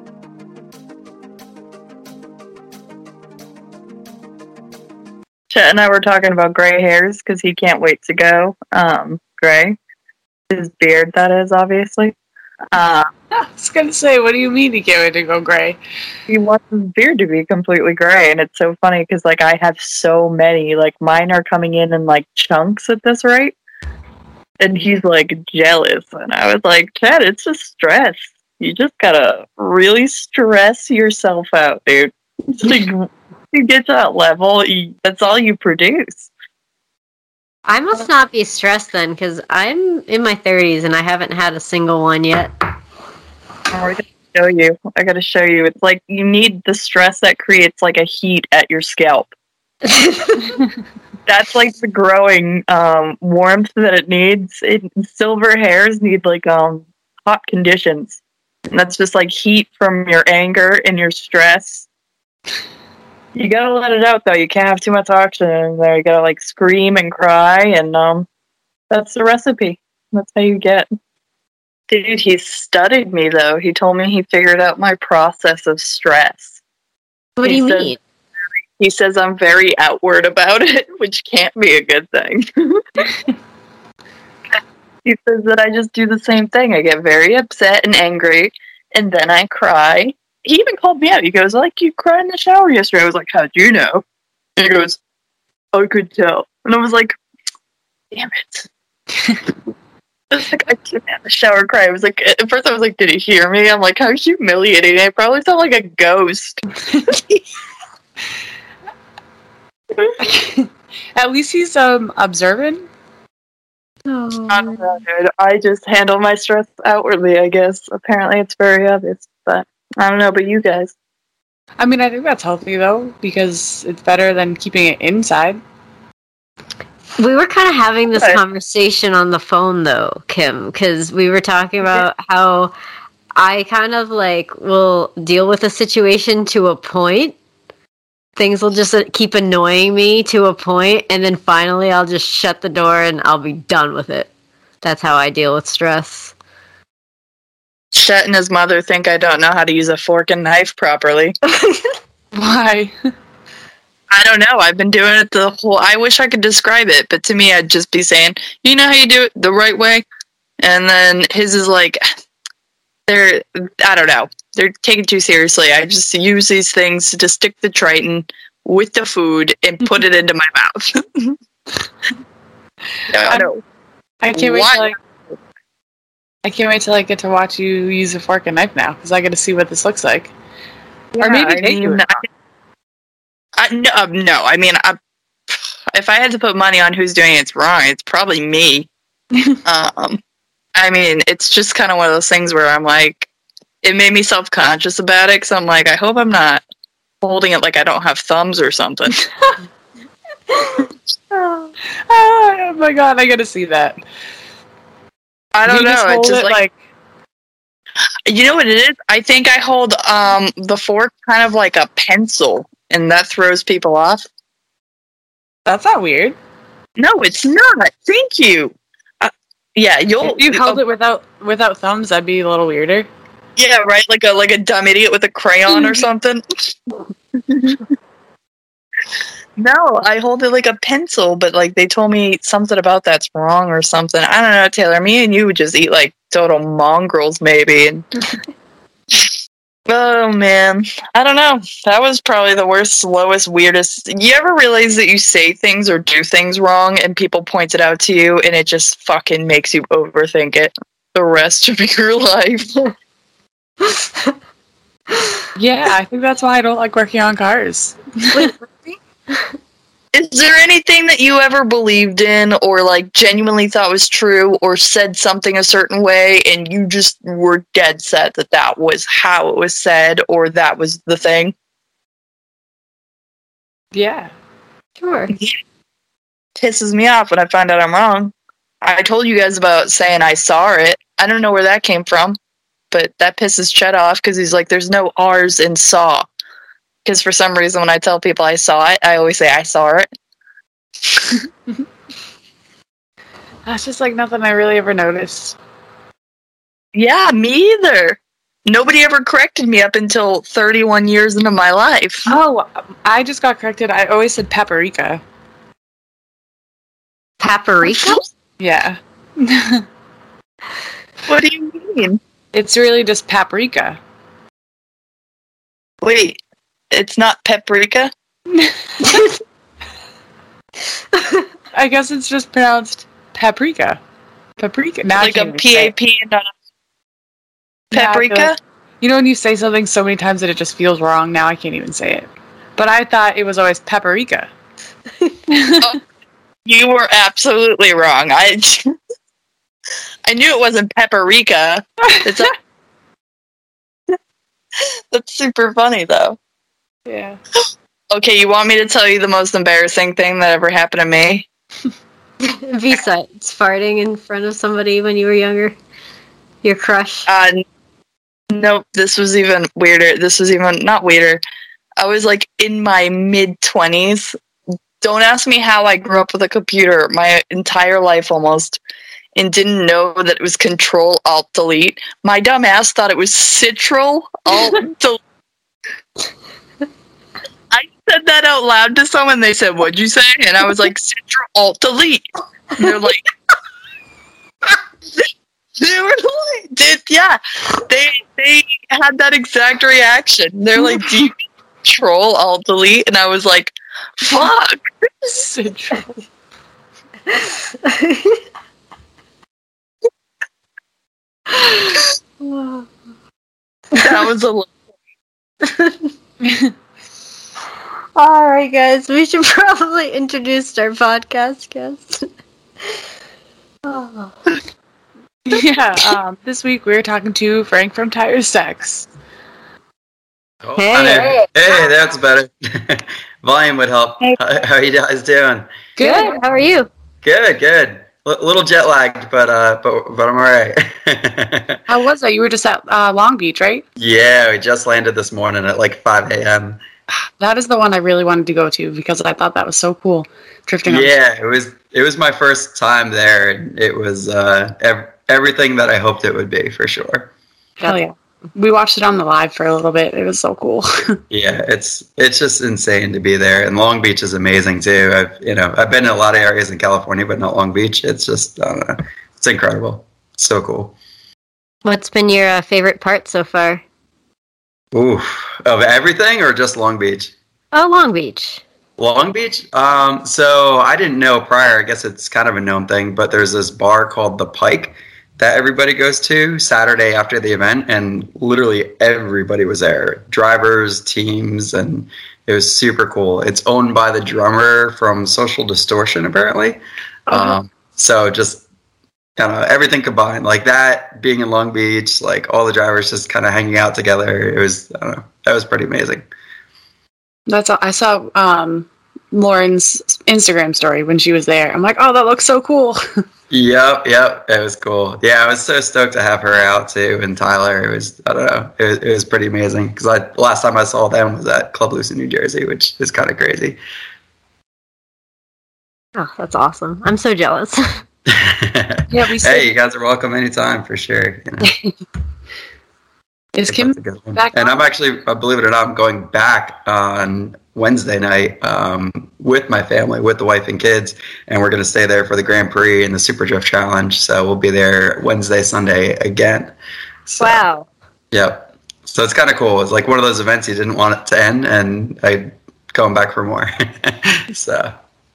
Chet and I were talking about gray hairs because he can't wait to go um, gray. His beard, that is, obviously. Uh, I was gonna say, what do you mean he can't wait to go gray? he wants his beard to be completely gray, and it's so funny because like I have so many. Like mine are coming in in like chunks at this rate, and he's like jealous. And I was like, Chet, it's just stress. You just gotta really stress yourself out, dude. It's like, you get to that level, you, that's all you produce. I must not be stressed then, because I'm in my 30s and I haven't had a single one yet. Oh, I gotta show you. I gotta show you. It's like you need the stress that creates like a heat at your scalp. That's like the growing um, warmth that it needs. It, silver hairs need like um, hot conditions. And that's just like heat from your anger and your stress. You gotta let it out though. You can't have too much oxygen in there. You gotta like scream and cry, and um, that's the recipe. That's how you get. Dude, he studied me though. He told me he figured out my process of stress. What do you said- mean? He says I'm very outward about it, which can't be a good thing. he says that I just do the same thing. I get very upset and angry, and then I cry. He even called me out. He goes, like, you cried in the shower yesterday. I was like, how'd you know? And he goes, I could tell. And I was like, damn it. I was like, I didn't have the shower cry. I was like, at first I was like, did he hear me? I'm like, how humiliating. I probably sound like a ghost. At least he's um observant. I don't know, dude. I just handle my stress outwardly, I guess. Apparently, it's very obvious, but I don't know. But you guys, I mean, I think that's healthy though because it's better than keeping it inside. We were kind of having this Okay. conversation on the phone though, Kim, because we were talking about how I kind of like will deal with a situation to a point. Things will just uh, keep annoying me to a point, and then finally I'll just shut the door and I'll be done with it. That's how I deal with stress. Chet and his mother think I don't know how to use a fork and knife properly. Why? I don't know. I've been doing it the whole. I wish I could describe it, but to me, I'd just be saying, "You know how you do it the right way," and then his is like, they're. I don't know. They're taken too seriously. I just use these things to just stick the Triton with the food and put it into my mouth. I can't wait till I, I can't wait till I get to watch you use a fork and knife now because I get to see what this looks like. or maybe I mean, I, I, no, um, no, I mean, I, if I had to put money on who's doing it, it's wrong. It's probably me. um, I mean, it's just kind of one of those things where I'm like, it made me self conscious about it because I'm like, I hope I'm not holding it like I don't have thumbs or something. oh my god, I gotta see that. I Do don't you know. just It's hold just it like, like you know what it is? I think I hold um the fork kind of like a pencil, and that throws people off. that's not weird. No, it's not. Thank you. Uh, yeah, you'll If you held it without without thumbs, that'd be a little weirder. Yeah, right. Like a like a dumb idiot with a crayon or something. no, I hold it like a pencil, but like they told me something about that's wrong or something. I don't know, Taylor. Me and you would just eat like total mongrels, maybe. And oh man, I don't know. That was probably the worst, slowest, weirdest. You ever realize that you say things or do things wrong, and people point it out to you, and it just fucking makes you overthink it the rest of your life. Yeah, I think that's why I don't like working on cars. Is there anything that you ever believed in or like genuinely thought was true or said something a certain way and you just were dead set that that was how it was said or that was the thing? Yeah. Sure. Pisses me off when I find out I'm wrong. I told you guys about saying I saw it. I don't know where that came from, but that pisses Chet off because he's like, there's no R's in saw. Because for some reason, when I tell people I saw it, I always say I saw it. That's just like nothing I really ever noticed. Yeah, me either. Nobody ever corrected me up until 31 years into my life. Oh, I just got corrected. I always said paprika. Paprika? Yeah. What do you mean? It's really just paprika. Wait, it's not paprika? I guess it's just pronounced paprika. Paprika. Now like a say it. PAP and not a paprika? like- you know when you say something so many times that it just feels wrong? Now I can't even say it. But I thought it was always paprika. Oh, you were absolutely wrong. I I knew it wasn't paprika. It's a, That's super funny though. Yeah. Okay, you want me to tell you the most embarrassing thing that ever happened to me? Besides farting in front of somebody when you were younger, your crush. Uh, n- nope, this was even weirder. This was even not weirder. I was like in my mid 20s. Don't ask me how I grew up with a computer my entire life almost and didn't know that it was Control Alt Delete. My dumb ass thought it was Citral Alt Delete. I said that out loud to someone. They said, What'd you say? And I was like, Citral Alt Delete. And they're like, they were like, did yeah, they they had that exact reaction. They're like, "Do you control alt delete?" And I was like, "Fuck." Central. That was a little All right, guys, we should probably introduce our podcast guest. oh. yeah. Um, this week we are talking to Frank from Tire Stacks. Oh, Hey. hi there. hey, that's better. Volume would help. Hey. How, how are you guys doing? Good. How are you? Good, good. A little jet lagged, but uh, but but I'm alright. How was that? You were just at uh, Long Beach, right? yeah, we just landed this morning at like 5 a.m. That is the one I really wanted to go to because I thought that was so cool. Drifting on. Yeah, it was it was my first time there, and it was uh, ev- everything that I hoped it would be for sure. Hell yeah. We watched it on the live for a little bit. It was so cool. Yeah, it's it's just insane to be there, and Long Beach is amazing too. I've you know I've been in a lot of areas in California, but not Long Beach. It's just I don't know, it's incredible. So cool. What's been your uh, favorite part so far? Oof, of everything or just Long Beach? Oh, Long Beach. Long Beach. Um, so I didn't know prior. I guess it's kind of a known thing, but there's this bar called the Pike that everybody goes to Saturday after the event, and literally everybody was there. Drivers, teams, and it was super cool. It's owned by the drummer from Social Distortion, apparently. Um, so just kind of everything combined, like that being in Long Beach, like all the drivers just kind of hanging out together. It was, I don't know, that was pretty amazing. That's all. I saw um, Lauren's Instagram story when she was there. I'm like, oh, that looks so cool. Yep, yep, it was cool. Yeah, I was so stoked to have her out too, and Tyler. It was, I don't know, it was, it was pretty amazing because I last time I saw them was at Club Loose in New Jersey, which is kind of crazy. Oh, that's awesome. I'm so jealous. yeah, we said, hey, you guys are welcome anytime for sure. You know, is Kim That's a good one. back And on? I'm actually, uh, believe it or not, I'm going back on Wednesday night um, with my family, with the wife and kids, and we're going to stay there for the Grand Prix and the Super Drift Challenge. So we'll be there Wednesday, Sunday again. So, wow. Yep. So it's kind of cool. It's like one of those events you didn't want it to end, and I going back for more. so